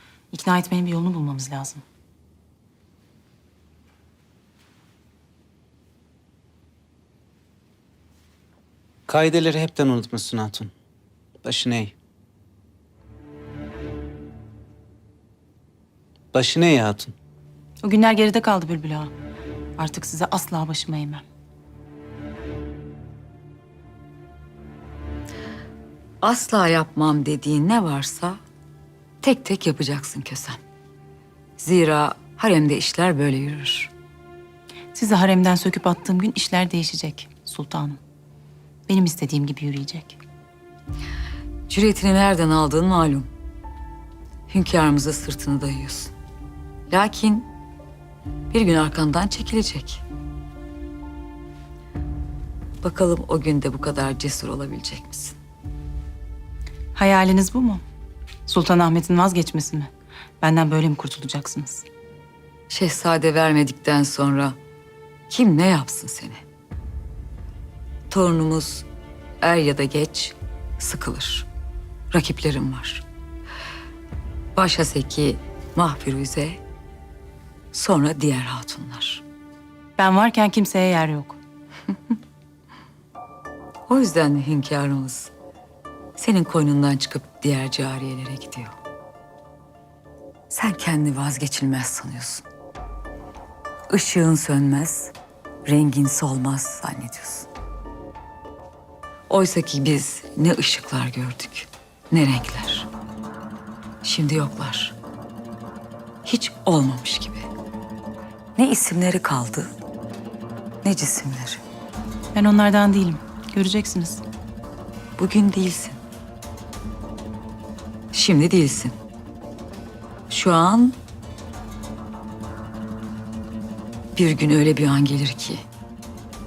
İkna etmenin bir yolunu bulmamız lazım. Kaideleri hepten unutmuşsun Hatun. Başını eğ. Başını eğ Hatun. O günler geride kaldı Bülbül Ağa. Artık size asla başıma eğmem. Asla yapmam dediğin ne varsa tek tek yapacaksın Kösem. Zira haremde işler böyle yürür. Sizi haremden söküp attığım gün işler değişecek sultanım. Benim istediğim gibi yürüyecek. Cüretini nereden aldığın malum. Hünkârımıza sırtını dayıyorsun. Lakin bir gün arkandan çekilecek. Bakalım o günde bu kadar cesur olabilecek misin? Hayaliniz bu mu? Sultan Ahmet'in vazgeçmesi mi? Benden böyle mi kurtulacaksınız? Şehzade vermedikten sonra kim ne yapsın seni? Torunumuz er ya da geç sıkılır. Rakiplerim var. Başhaseki Mahfiruze, sonra diğer hatunlar. Ben varken kimseye yer yok. O yüzden hünkârımız senin koynundan çıkıp diğer cariyelere gidiyor. Sen kendi vazgeçilmez sanıyorsun. Işığın sönmez, rengin solmaz zannediyorsun. Oysa ki biz ne ışıklar gördük, ne renkler. Şimdi yoklar. Hiç olmamış gibi. Ne isimleri kaldı, ne cisimleri. Ben onlardan değilim. Göreceksiniz. Bugün değilsin. Şimdi değilsin. Şu an bir gün öyle bir an gelir ki